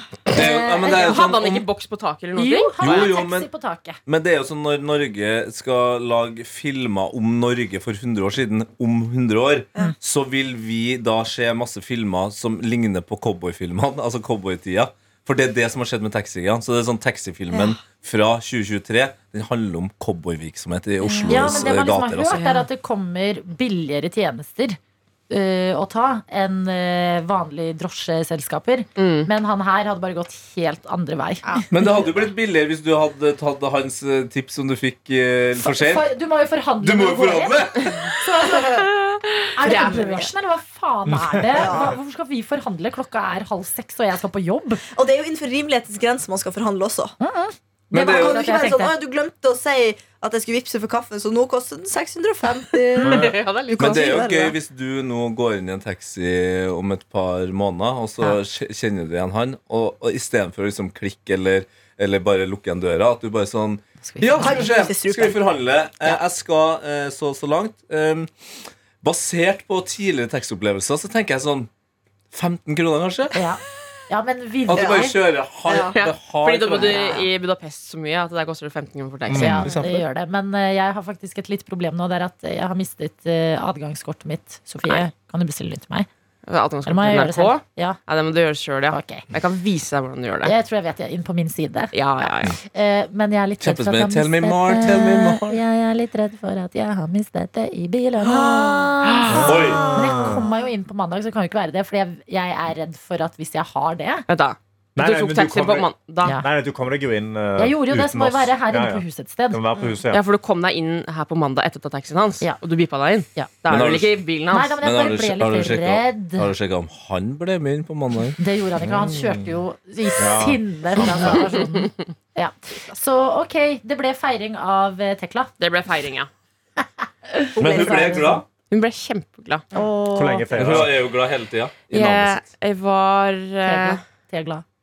Det er jo- ja, men det er jo Hadde han sånn- ikke boks på taket eller Jo, noe? han Jo, hadde jo, taxi men- på taket. Men det er jo sånn når Norge skal lage filmer om Norge for 100 år siden, om 100 år, så vil vi da se masse filmer som ligner på cowboyfilmene, altså cowboytida. For det er det som har skjedd med taxiene. Så det er sånn taxifilmen fra 2023 Den handler om cowboyvirksomhet i Oslos Ja, men det man liksom har gater. Altså. hørt, er at det kommer billigere tjenester eh, å ta enn eh, vanlige drosjeselskaper. Mm. Men han her hadde bare gått helt andre vei. Men det hadde jo blitt billigere hvis du hadde tatt hans eh, tips som du fikk eh, for sent. For, du må jo forhandle. Du må jo med våre. forhandle! Så jeg bare, Er det på Det er- børsen, eller hva faen er det? Hva, hvorfor skal vi forhandle? Klokka er halv seks, og jeg skal på jobb. Og det er jo innenfor rimelighetens grense man skal forhandle også. Men Det det er var jo Kan du ikke Mm. jeg være sånn, tenkte. «Å, du glemte å si at jeg skulle vippse for kaffen, så nå koster den 650. Ja, det er Du litt kan Mm. Men det er jo si det, gøy da. hvis du nå går inn i en taxi om et par måneder, og så kje- kjenner du igjen han, og, og istedenfor å liksom klikke eller, eller bare lukke igjen døra, at du bare sånn Ja, herre sjef, skal vi forhandle? Eh, Jeg skal eh, så så langt. Um, basert på tidligere taxiopplevelser så tenker jeg sånn 15 kroner, kanskje? Ja, ja men At du bare videre. kjører hard. Ja. med hard Fordi da bodde forhandling. i Budapest så mye at der koster det 15 kroner for taxi. Ja, Mm, det gjør det. Men eh, jeg har faktisk et litt problem nå. Det er at jeg har mistet eh, adgangskortet mitt. Sofie, Nei. kan du bestille det til meg? Adgangskort Eller må jeg til gjøre det NRK. selv? Ja, Ja, det må du gjøre sjøl, ja. ok. Jeg kan vise deg hvordan du gjør det. Jeg tror jeg vet jeg er inn på min side. Ja, ja, ja. Eh, men jeg er litt redd for at jeg har Kjempespennende. Tell me mistet more, tell me det. more. Jeg er litt redd for at jeg har mistet det i bilen. Men Oi! jeg kom meg jo inn på mandag, så kan jo ikke være det. For jeg, jeg er redd for at hvis jeg har det Vent, da. Nei, du nei, tok men du taxi på kommer- mandag. Ja. Ja. Nei, nei, du kommer deg jo inn eh, Jeg gjorde jo det, så uten må jeg oss. være her Ja, inne ja. på huset et sted. Du må være på huset, ja. for du kom deg inn her på mandag etter å ta taxien hans. Ja. Og du beepa deg inn. Ja. Da Men har er du vel du- ikke i bilen Nei, hans. da, men Men jeg har bare du, ble sj- har du litt redd. sjekka- har du sjekka om han ble med inn på mandag? Det gjorde han ikke. Han kjørte jo i Ja. sinne fra situasjonen. Ja. Så ok, det ble feiring av eh, Tekla. Det ble feiring, ja. Men hun ble glad. Hun ble kjempeglad. Og Hvor lenge Hun feirer du? er jo glad hele tida. I navnet Jeg, sitt. jeg var eh, Tegla. Tegla.